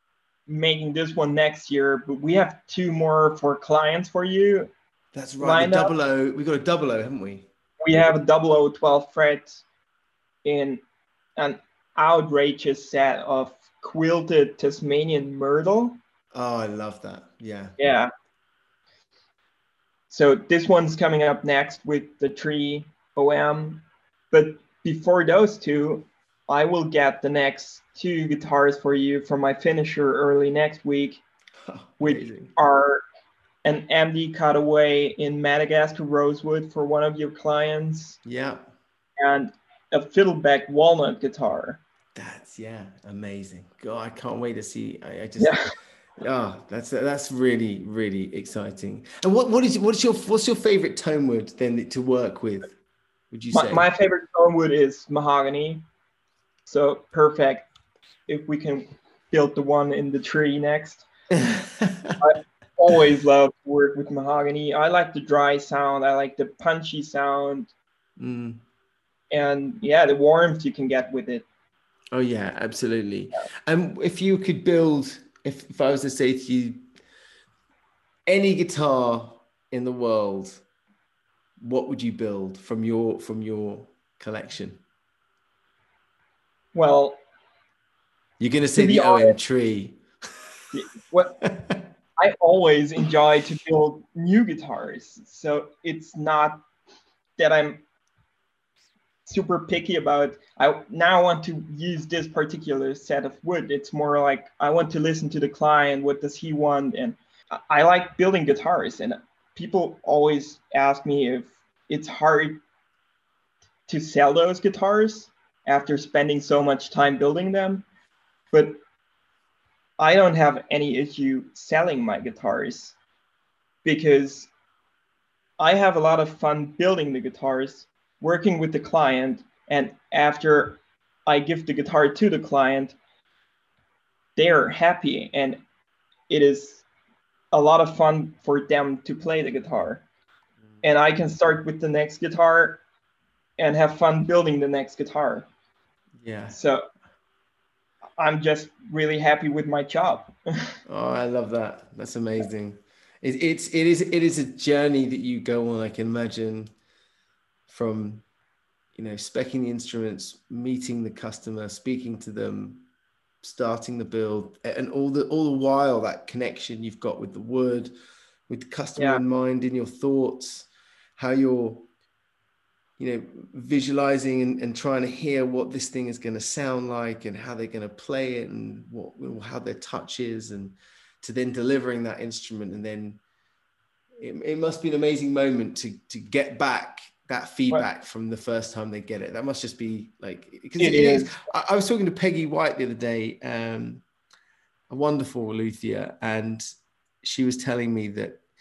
making this one next year. But we have two more for clients for you. That's right. Double O. We got a double O, haven't we? We have a double O 12 frets in an outrageous set of quilted Tasmanian myrtle. Oh, I love that. Yeah. Yeah. So this one's coming up next with the tree OM. But before those two, I will get the next two guitars for you from my finisher early next week, oh, which are an MD cutaway in Madagascar rosewood for one of your clients. Yeah. And a fiddleback walnut guitar. That's yeah, amazing. God, I can't wait to see. I, I just yeah. Oh, that's that's really really exciting. And what what is what's your what's your favorite tone wood then to work with? Would you my, say my favorite tone wood is mahogany? So perfect. If we can build the one in the tree next. I always love to work with mahogany. I like the dry sound. I like the punchy sound. Mm. And yeah, the warmth you can get with it. Oh yeah, absolutely. And um, if you could build if, if I was to say to you, any guitar in the world, what would you build from your from your collection? Well, you're going to say the OM tree. What I always enjoy to build new guitars, so it's not that I'm super picky about I now want to use this particular set of wood. It's more like I want to listen to the client, what does he want? And I like building guitars and people always ask me if it's hard to sell those guitars after spending so much time building them. But I don't have any issue selling my guitars because I have a lot of fun building the guitars working with the client and after i give the guitar to the client they're happy and it is a lot of fun for them to play the guitar. Mm-hmm. And i can start with the next guitar and have fun building the next guitar. Yeah. So i'm just really happy with my job. Oh i love that. That's amazing. It, it's it is it is a journey that you go on i can imagine from you know specking the instruments meeting the customer speaking to them starting the build and all the all the while that connection you've got with the wood with the customer yeah. in mind in your thoughts how you're you know visualizing and, and trying to hear what this thing is going to sound like and how they're going to play it and what how their touch is and to then delivering that instrument and then it, it must be an amazing moment to to get back that feedback from the first time they get it. That must just be like because it, it is. is. I, I, was talking to Peggy White the other day, um, a wonderful luthier, and she was telling me that